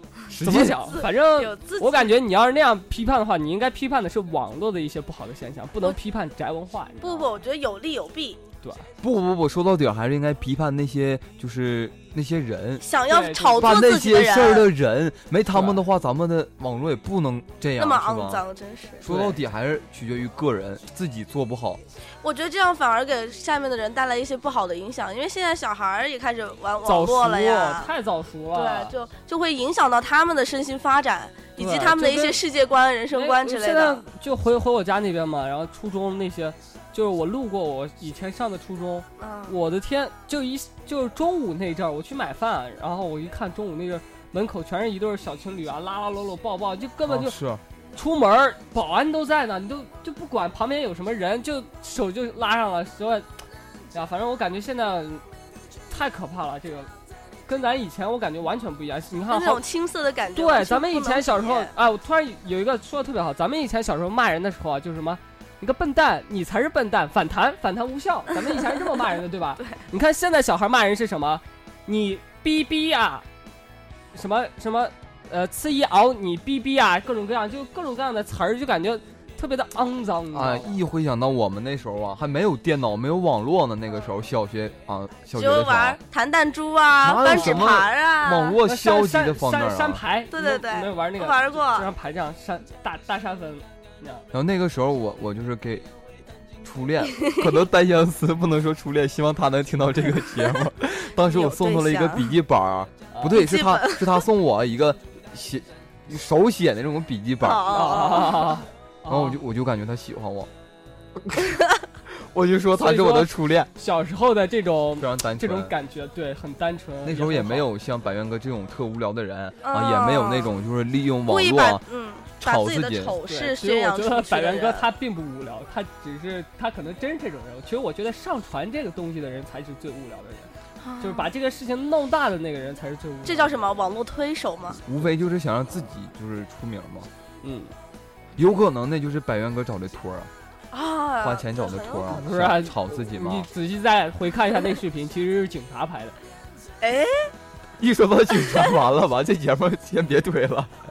实怎么际讲？自反正有自己我感觉你要是那样批判的话，你应该批判的是网络的一些不好的现象，不能批判宅文化。你知道不吗不，，我觉得有利有弊。不不不，说到底儿还是应该批判那些就是那些人，想要对炒把作那自己些事儿人，的人，没他们的话，咱们的网络也不能这那样，么是肮吧？脏，真是。说到底还是取决于个人，自己做不好。我觉得这样反而给下面的人带来一些不好的影响，因为现在小孩儿也开始玩网早熟络了呀。啊太早熟了。对，就就会影响到他们的身心发展，以及对他们的就一跟些世界观、人哎生观之类现在的。就回回我家那边嘛，然后初中那些，就是我路过我以前上的初中，嗯，我的天，就一就是中午那阵儿，我去买饭，然后我一看中午那阵儿门口全是一对儿小情侣啊，拉拉搂搂抱抱，就根本啊，就是出门儿、保安都在呢，你都就不管旁边有什么人，就手就拉上了，所以呀，反正我感觉现在太可怕了，这个跟咱以前我感觉完全不一样。你就看那好种。青涩的感觉。对，咱们以前小时候不能理解，啊，我突然有一个说的特别好，咱们以前小时候骂人的时候啊，就是什么，你个笨蛋，你才是笨蛋，反弹，反弹无效，咱们以前是这么骂人的，对吧？对你看现在小孩骂人是什么？你逼逼啊，什么什么，呃，次一熬你逼逼啊，各种各样，就各种各样的词儿，就感觉特别的肮脏你知道啊，吗一回想到我们那时候啊，还没有电脑，没有网络呢，那个时候小学啊，小只学的有时候啊玩，弹弹珠啊、哪有翻什纸么牌啊，网络那消山极山的方面山山啊。牌，对你们对对你们玩那都个玩就过。像牌这样山大大山分那样。然后那个时候我我就是给 初恋，可能单相思不能说初恋，希望他能听到这个节 目。当时我有送对他了一个象哦笔记本儿，啊不对，是记他是他送我一个写手写的那种笔记哦本，啊啊啊 哦哦，啊！啊然后我就我就感觉他喜欢 我，我就说他是所我以说的初恋，小时候的这种非常单这纯种。感觉，对，很单纯。那时候也没很有像百元哥这种特无聊的人啊，嗯也没有那种就是利用故网意络把啊嗯把炒自己自的己。丑好。事对，其宣实扬我出觉得去的百元哥人他并不无聊，他只是他可能真是这种人。其实我觉得上传这个东西的人才是最无聊的人，就是把这个事情弄大的那个人才是最无聊。啊这叫什么？网络推手吗？无非就是想让自己就是出名嘛。嗯，有可能那就是百元哥找的托儿啊，啊，花钱找的托儿 啊，不是啊想炒自己你嘛。仔细再回看一下那视 频，其实是警察拍的。哎，一说到警察，完了 完，这节目先别推了。